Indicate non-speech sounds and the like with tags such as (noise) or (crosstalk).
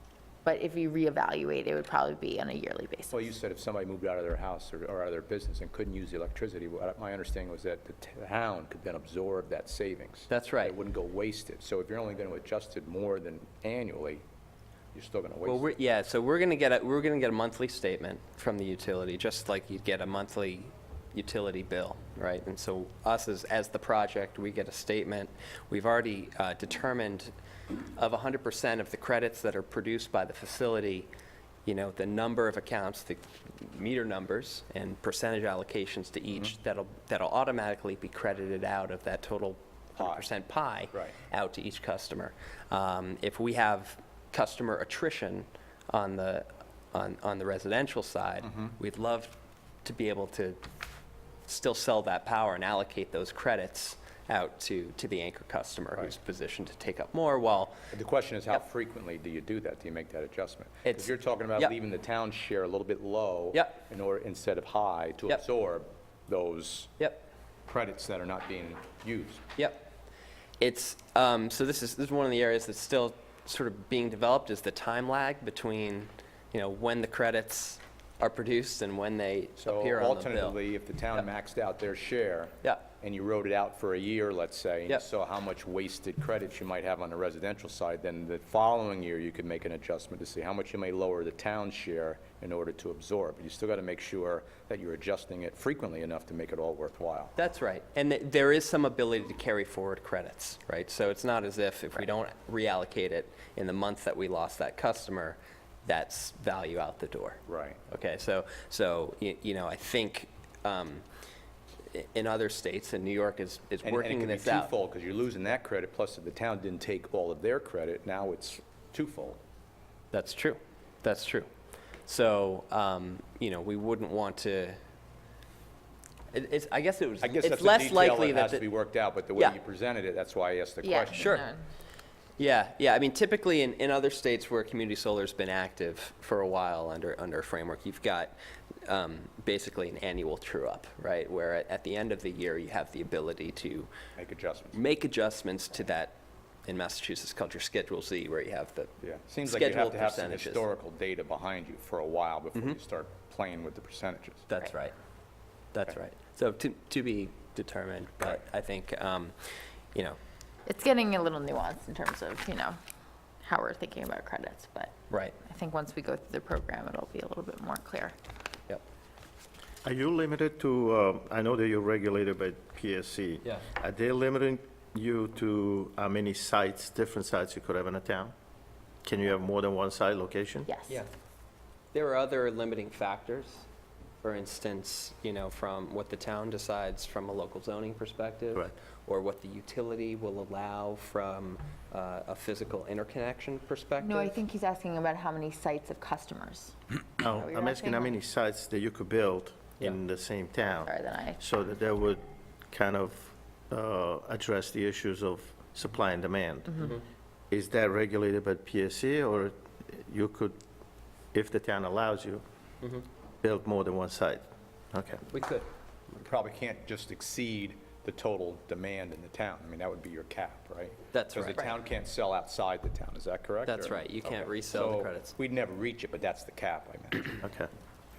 But if you reevaluate, it would probably be on a yearly basis. Well, you said if somebody moved out of their house or, or out of their business and couldn't use the electricity, what I- my understanding was that the town could then absorb that savings. That's right. It wouldn't go wasted. So if you're only going to adjust it more than annually, you're still going to Well, waste we're, it. yeah, so we're gonna get, a we're gonna get a monthly statement from the utility, just like you'd get a monthly utility bill, right? And so us as, as the project, we get a statement. We've already uh, determined of 100% of the credits that are produced by the facility, you know, the number of accounts, the meter numbers and percentage allocations to each that'll, that'll automatically be credited out of that total 100% pie Right. out to each customer. Um, If we have customer attrition on the, on, on the residential side, Mm-hmm. we'd love to be able to still sell that power and allocate those credits out to, to the anchor customer who's Right. positioned to take up more while, The question is, how frequently do you do that? Do you make that adjustment? It's- If you're talking about yep. leaving the town share a little bit low. Yep. In order, instead of high, to Yep. absorb those yep, credits that are not being used. Yep. It's, um, so this is, this is one of the areas that's still sort of being developed is the time lag between, you know, when the credits are produced and when they So appear on the bill. alternatively, if the town maxed out their share. Yeah. And you wrote it out for a year, let's say. and you Yep. Saw how much wasted credits you might have on the residential side, then the following year, you could make an adjustment to see how much you may lower the town share in order to absorb. But you still got to make sure that you're adjusting it frequently enough to make it all worthwhile. That's right. And th- there is some ability to carry forward credits, right? So it's not as if, if we don't reallocate it in the month that we lost that customer, that's value out the door. Right. Okay, so, so, y- you know, I think, um, i- in other states, and New York is, is And- working this And it can be out. twofold, because you're losing that credit, plus if the town didn't take all of their credit, now it's twofold. That's true. That's true. So, um, you know, we wouldn't want to. It, it's, I guess it was. I guess it's that's a less detail likely that has the- to be worked out, but the way Yeah. you presented it, that's why I asked the Yeah, question. Sure. no. Yeah, yeah. I mean, typically in, in other states where community solar's been active for a while under under a framework, you've got um, basically an annual true up, right? Where at, at the end of the year, you have the ability to Make adjustments. make adjustments to that. In Massachusetts, called your Schedule Z, where you have the Yeah, seems like you have scheduled to have some percentages. Mm-hmm. historical data behind you for a while before you start playing with the percentages. That's right. That's right. So to, to be determined, but I think, um, you know, It's getting a little nuanced in terms of, you know, how we're thinking about credits, but right, I think once we go through the program, it'll be a little bit more clear. yep. Are you limited to, uh, I know that you're regulated by PSC. Yeah. Are they limiting you to how many sites, different sites you could have in a town? Can you have more than one site location? Yes. There are other limiting factors. For instance, you know, from what the town decides from a local zoning perspective. Right. Or what the utility will allow from uh, a physical interconnection perspective. No, I think he's asking about how many sites of customers. No, Oh, you're I'm not asking saying how that. many sites that you could build in Yeah. the same town. Sorry, then I- So that that would kind of uh, address the issues of supply and demand. Is that regulated by PSC, or you could, if the town allows you, build more than one site? Okay. We could. You probably can't just exceed the total demand in the town. I mean, that would be your cap, right? That's Because right. the town can't sell outside the town, is that correct? That's or- right. You can't Okay. resell the So credits. we'd never reach it, but that's the cap, I imagine. (clears throat) Okay.